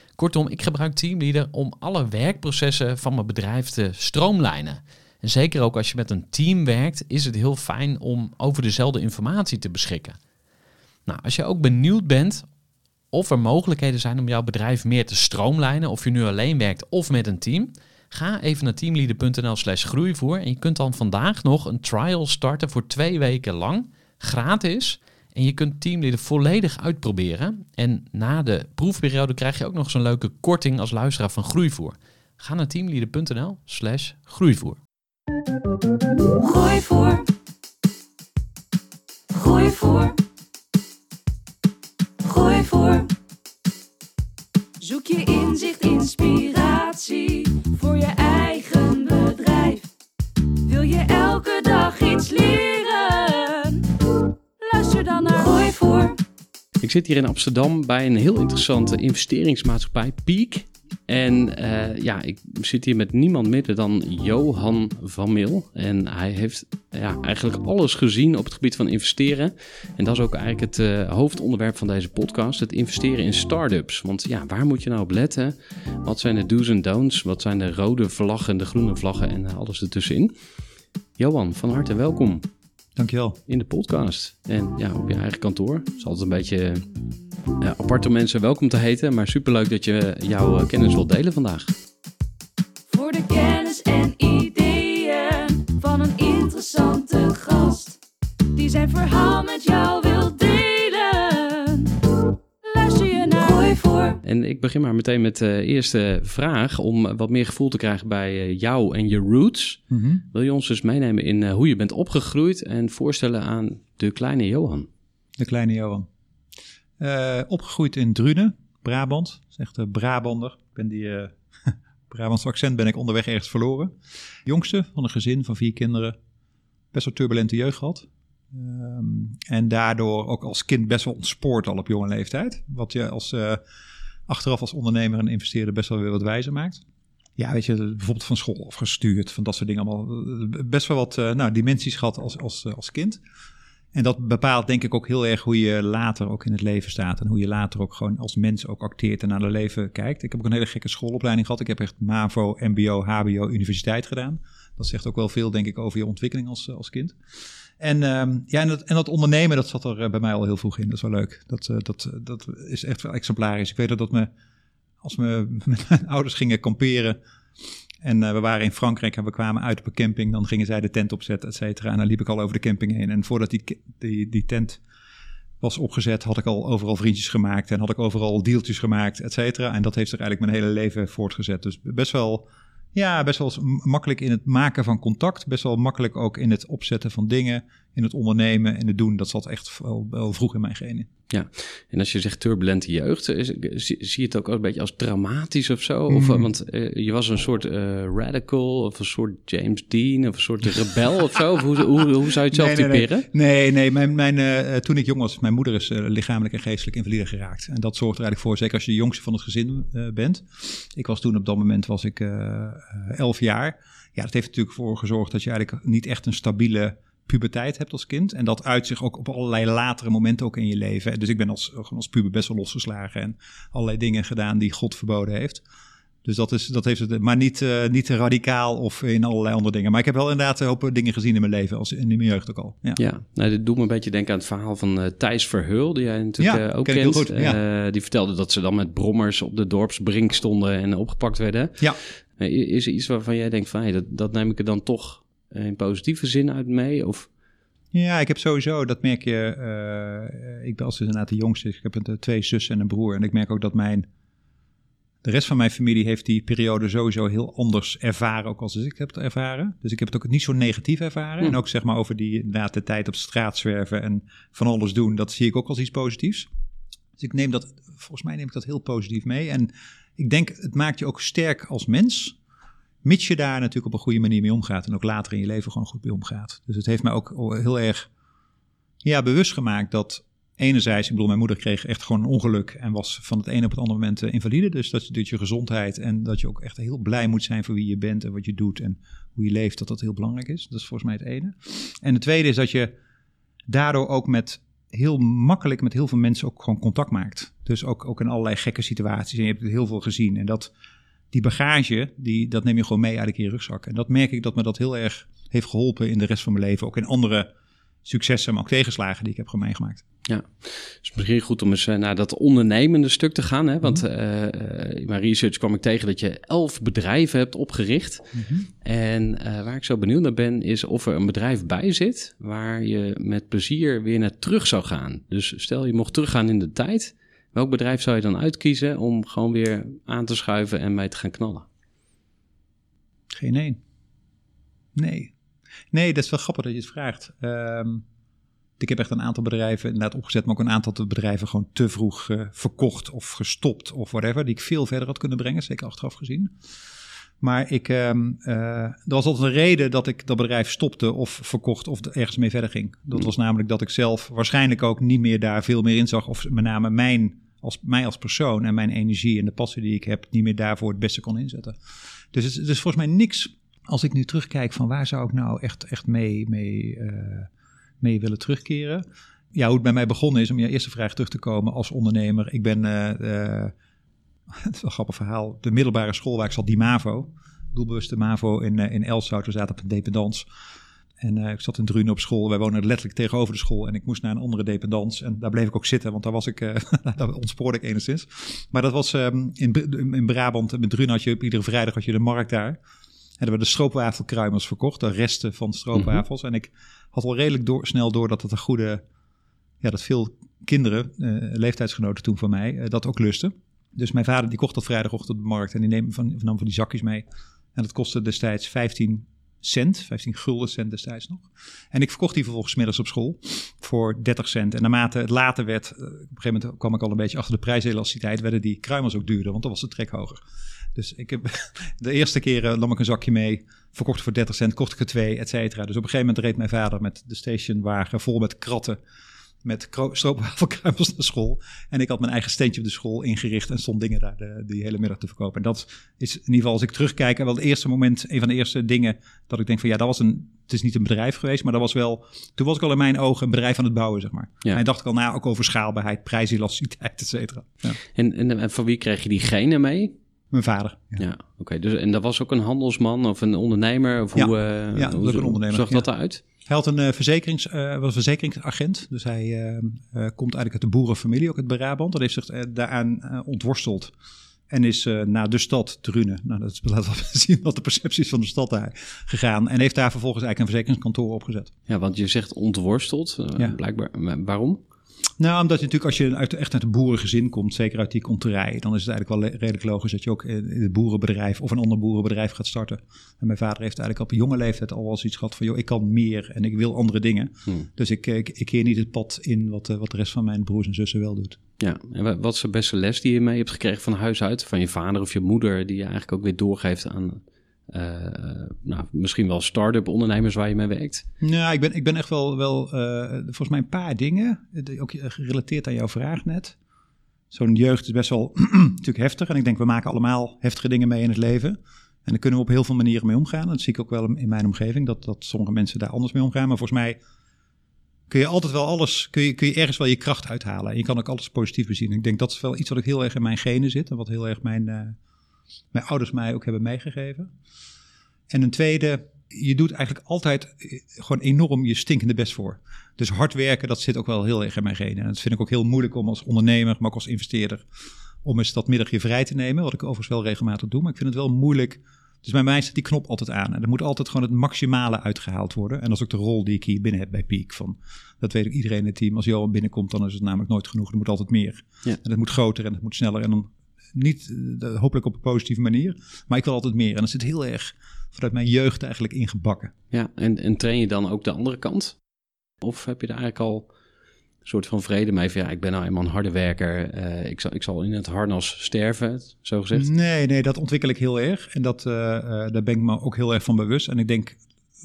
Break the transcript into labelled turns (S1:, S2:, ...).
S1: Kortom, ik gebruik Teamleader om alle werkprocessen van mijn bedrijf te stroomlijnen. En zeker ook als je met een team werkt, is het heel fijn om over dezelfde informatie te beschikken. Nou, als je ook benieuwd bent of er mogelijkheden zijn om jouw bedrijf meer te stroomlijnen, of je nu alleen werkt of met een team, ga even naar teamleader.nl slash groeivoer en je kunt dan vandaag nog een trial starten voor twee weken lang, gratis. En je kunt Teamleader volledig uitproberen. En na de proefperiode krijg je ook nog zo'n leuke korting als luisteraar van Groeivoer. Ga naar teamleader.nl slash groeivoer.
S2: Gooi voor. Gooi voor. Gooi voor. Zoek je inzicht, inspiratie voor je eigen bedrijf. Wil je elke dag iets leren? Luister dan naar Gooi voor.
S1: Ik zit hier in Amsterdam bij een heel interessante investeringsmaatschappij, Peak. En uh, ja, ik zit hier met niemand minder dan Johan van Mil. En hij heeft ja, eigenlijk alles gezien op het gebied van investeren. En dat is ook eigenlijk het uh, hoofdonderwerp van deze podcast: het investeren in start-ups. Want ja, waar moet je nou op letten? Wat zijn de do's en don'ts? Wat zijn de rode vlaggen, de groene vlaggen en uh, alles ertussenin? Johan, van harte welkom.
S3: Dankjewel.
S1: In de podcast. En ja, op je eigen kantoor. Het is altijd een beetje uh, apart om mensen welkom te heten. Maar superleuk dat je jouw uh, kennis wilt delen vandaag.
S2: Voor de kennis en ideeën van een interessante gast. Die zijn verhaal met jou wil delen. Luister je naar Gooi voor.
S1: En ik begin maar meteen met de eerste vraag. Om wat meer gevoel te krijgen bij jou en je roots. Mm -hmm. Wil je ons dus meenemen in hoe je bent opgegroeid. En voorstellen aan de kleine Johan?
S3: De kleine Johan. Uh, opgegroeid in Drunen, Brabant. Echt een Brabander. Ik ben die uh, Brabantse accent ben ik onderweg ergens verloren. Jongste van een gezin van vier kinderen. Best wel turbulente jeugd gehad. Um, en daardoor ook als kind best wel ontspoord al op jonge leeftijd. Wat je als, uh, achteraf als ondernemer en investeerder best wel weer wat wijzer maakt. Ja, weet je, bijvoorbeeld van school afgestuurd, van dat soort dingen allemaal. Best wel wat nou, dimensies gehad als, als, als kind. En dat bepaalt denk ik ook heel erg hoe je later ook in het leven staat. En hoe je later ook gewoon als mens ook acteert en naar het leven kijkt. Ik heb ook een hele gekke schoolopleiding gehad. Ik heb echt MAVO, MBO, HBO, universiteit gedaan. Dat zegt ook wel veel denk ik over je ontwikkeling als, als kind. En, um, ja, en, dat, en dat ondernemen, dat zat er bij mij al heel vroeg in. Dat is wel leuk. Dat, uh, dat, dat is echt wel exemplarisch. Ik weet dat, dat me, als we met mijn ouders gingen kamperen... En uh, we waren in Frankrijk en we kwamen uit op een camping. Dan gingen zij de tent opzetten, et cetera. En dan liep ik al over de camping heen. En voordat die, die, die tent was opgezet, had ik al overal vriendjes gemaakt. En had ik overal deeltjes gemaakt, et cetera. En dat heeft zich eigenlijk mijn hele leven voortgezet. Dus best wel, ja, best wel makkelijk in het maken van contact. Best wel makkelijk ook in het opzetten van dingen. In het ondernemen en het doen. Dat zat echt wel, wel vroeg in mijn genen.
S1: Ja, en als je zegt turbulente jeugd, is, zie, zie je het ook een beetje als dramatisch of zo? Mm. Of, want uh, je was een soort uh, radical of een soort James Dean of een soort rebel of zo? Of hoe, hoe, hoe, zou je het zelf
S3: nee, nee,
S1: typeren?
S3: Nee, nee, nee. Mijn, mijn, uh, toen ik jong was, mijn moeder is lichamelijk en geestelijk invalide geraakt. En dat zorgt er eigenlijk voor, zeker als je de jongste van het gezin bent. Ik was toen op dat moment was ik elf jaar. Ja, dat heeft natuurlijk voor gezorgd dat je eigenlijk niet echt een stabiele puberteit hebt als kind. En dat uit zich ook op allerlei latere momenten ook in je leven. Dus ik ben als, als puber best wel losgeslagen en allerlei dingen gedaan die God verboden heeft. Dus dat, is, dat heeft het, maar niet, uh, niet radicaal of in allerlei andere dingen. Maar ik heb wel inderdaad een hoop dingen gezien in mijn leven, als in mijn jeugd ook al.
S1: Ja, ja nou, dit doet me een beetje denken aan het verhaal van uh, Thijs Verheul, die jij natuurlijk ja, uh, ook kent.
S3: Goed, ja.
S1: die vertelde dat ze dan met brommers op de dorpsbrink stonden en opgepakt werden.
S3: Ja.
S1: is er iets waarvan jij denkt van, hey, dat, dat neem ik er dan toch in positieve zin uit mee? Of...
S3: Ja, ik heb sowieso, dat merk je, uh, ik ben als inderdaad de jongste, ik heb een, twee zussen en een broer. En ik merk ook dat mijn, de rest van mijn familie heeft die periode sowieso heel anders ervaren, ook als ik heb het ervaren. Dus ik heb het ook niet zo negatief ervaren.
S1: Hm.
S3: En ook zeg maar over die inderdaad de tijd op straat zwerven en van alles doen, dat zie ik ook als iets positiefs. Dus ik neem dat, volgens mij neem ik dat heel positief mee. En ik denk, het maakt je ook sterk als mens. Mits je daar natuurlijk op een goede manier mee omgaat en ook later in je leven gewoon goed mee omgaat. Dus het heeft mij ook heel erg ja, bewust gemaakt dat enerzijds, ik bedoel, mijn moeder kreeg echt gewoon een ongeluk en was van het ene op het andere moment eh, invalide. Dus dat, dat je gezondheid en dat je ook echt heel blij moet zijn voor wie je bent en wat je doet en hoe je leeft, dat dat heel belangrijk is. Dat is volgens mij het ene. En het tweede is dat je daardoor ook met heel makkelijk met heel veel mensen ook gewoon contact maakt. Dus ook, ook in allerlei gekke situaties. En je hebt heel veel gezien. En dat, die bagage, die, dat neem je gewoon mee uit je rugzak. En dat merk ik dat me dat heel erg heeft geholpen in de rest van mijn leven. Ook in andere successen, maar ook tegenslagen die ik heb meegemaakt.
S1: Ja, dus misschien goed om eens eh, naar dat ondernemende stuk te gaan. Hè? Want uh, in mijn research kwam ik tegen dat je elf bedrijven hebt opgericht. Mhm. En uh, waar ik zo benieuwd naar ben, is of er een bedrijf bij zit waar je met plezier weer naar terug zou gaan. Dus stel je mocht teruggaan in de tijd, welk bedrijf zou je dan uitkiezen om gewoon weer aan te schuiven en mee te gaan knallen?
S3: Geen één. Nee. Nee, dat is wel grappig dat je het vraagt. Um, ik heb echt een aantal bedrijven inderdaad opgezet, maar ook een aantal bedrijven gewoon te vroeg uh, verkocht of gestopt of whatever, die ik veel verder had kunnen brengen, zeker achteraf gezien. Maar ik, um, uh, er was altijd een reden dat ik dat bedrijf stopte of verkocht of ergens mee verder ging. Dat was namelijk dat ik zelf waarschijnlijk ook niet meer daar veel meer in zag. Of met name mijn, als, mij als persoon en mijn energie en de passie die ik heb, niet meer daarvoor het beste kon inzetten. Dus het, is volgens mij niks, als ik nu terugkijk van waar zou ik nou echt, echt mee, mee uh, mee willen terugkeren. Ja, hoe het bij mij begonnen is, om je eerste vraag terug te komen als ondernemer. Ik ben, uh, uh, het is een grappig verhaal, de middelbare school waar ik zat, die MAVO. Doelbewuste MAVO in, in Elshout, we zaten op een dependance. En ik zat in Drunen op school. Wij wonen letterlijk tegenover de school. En ik moest naar een andere dependance. En daar bleef ik ook zitten, want daar was ik, daar ontspoorde ik enigszins. Maar dat was um, in, in Brabant. Met Drunen had je op iedere vrijdag had je de markt daar. En er werden stroopwafelkruimels verkocht, de resten van stroopwafels. Mhm. En ik had al redelijk door, snel door dat het een goede, ja, dat veel kinderen, uh, leeftijdsgenoten toen van mij, dat ook lusten. Dus mijn vader die kocht dat vrijdagochtend op de markt en die neem van, nam van die zakjes mee. En dat kostte destijds 15 cent, 15 gulden cent destijds nog. En ik verkocht die vervolgens middags op school voor 30 cent. En naarmate het later werd, uh, op een gegeven moment kwam ik al een beetje achter de prijselasticiteit, werden die kruimels ook duurder, want dan was de trek hoger. Dus ik heb de eerste keer nam ik een zakje mee, verkocht voor 30 cent, kocht ik er twee, et cetera. Dus op een gegeven moment reed mijn vader met de stationwagen vol met kratten met stroopwafelkruimels naar school. En ik had mijn eigen steentje op de school ingericht en stond dingen daar de, die hele middag te verkopen. En dat is in ieder geval, als ik terugkijk, wel het eerste moment, een van de eerste dingen dat ik denk van ja, dat was een, het is niet een bedrijf geweest, maar dat was wel, toen was ik al in mijn ogen een bedrijf aan het bouwen, zeg maar. Ja. En dacht ik al na, ook over schaalbaarheid, prijselasticiteit, et cetera. Ja.
S1: En, en, en van wie kreeg je die genen mee?
S3: Mijn vader.
S1: Ja, oké. Dus, en dat was ook een handelsman of een ondernemer? Of
S3: ja,
S1: hoe,
S3: uh, ja, hoe, een ondernemer.
S1: zag dat eruit?
S3: Hij had een uh, verzekerings, uh, was verzekeringsagent. Dus hij komt eigenlijk uit de boerenfamilie, ook uit Brabant. Dat heeft zich daaraan ontworsteld. En is naar de stad Drunen, nou dat laat wel zien wat de perceptie is van de stad daar, gegaan. En heeft daar vervolgens eigenlijk een verzekeringskantoor opgezet.
S1: Ja, want je zegt ontworsteld, ja. blijkbaar. Waarom?
S3: Nou, omdat je natuurlijk als je uit, echt uit een boerengezin komt, zeker uit die konterij, dan is het eigenlijk wel redelijk logisch dat je ook in het boerenbedrijf of een ander boerenbedrijf gaat starten. En mijn vader heeft eigenlijk op jonge leeftijd al wel eens iets gehad van, joh, ik kan meer en ik wil andere dingen. Hmm. Dus ik, ik, ik keer niet het pad in wat, wat de rest van mijn broers en zussen wel doet.
S1: Ja, en wat is de beste les die je mee hebt gekregen van huis uit? Van je vader of je moeder, die je eigenlijk ook weer doorgeeft aan nou, misschien wel start-up ondernemers waar je mee werkt?
S3: Nou, ik ben, ik ben echt wel, wel uh, volgens mij een paar dingen, ook gerelateerd aan jouw vraag net. Zo'n jeugd is best wel natuurlijk heftig en ik denk we maken allemaal heftige dingen mee in het leven. En daar kunnen we op heel veel manieren mee omgaan. Dat zie ik ook wel in mijn omgeving, dat, dat sommige mensen daar anders mee omgaan. Maar volgens mij kun je altijd wel alles, kun je, kun je ergens wel je kracht uithalen. En je kan ook alles positief bezien. Ik denk dat is wel iets wat ik heel erg in mijn genen zit en wat heel erg mijn, mijn ouders mij ook hebben meegegeven. En een tweede, je doet eigenlijk altijd eh, gewoon enorm je stinkende best voor. Dus hard werken, dat zit ook wel heel erg in mijn genen. En dat vind ik ook heel moeilijk om als ondernemer, maar ook als investeerder, om eens dat middagje vrij te nemen. Wat ik overigens wel regelmatig doe, maar ik vind het wel moeilijk. Dus bij mij zit die knop altijd aan. En er moet altijd gewoon het maximale uitgehaald worden. En dat is ook de rol die ik hier binnen heb bij Peak. Van, dat weet ook iedereen in het team. Als Johan binnenkomt, dan is het namelijk nooit genoeg. Er moet altijd meer. Ja. En het moet groter en het moet sneller. En dan niet, eh, hopelijk op een positieve manier. Maar ik wil altijd meer. En dat zit heel erg vanuit mijn jeugd eigenlijk ingebakken.
S1: Ja, en, en train je dan ook de andere kant? Of heb je daar eigenlijk al soort van vrede mee van ja, ik ben nou eenmaal een harde werker. eh, ik, zal, ik zal in het harnas sterven, zo gezegd.
S3: Nee, nee, dat ontwikkel ik heel erg. En dat, eh, daar ben ik me ook heel erg van bewust. En ik denk,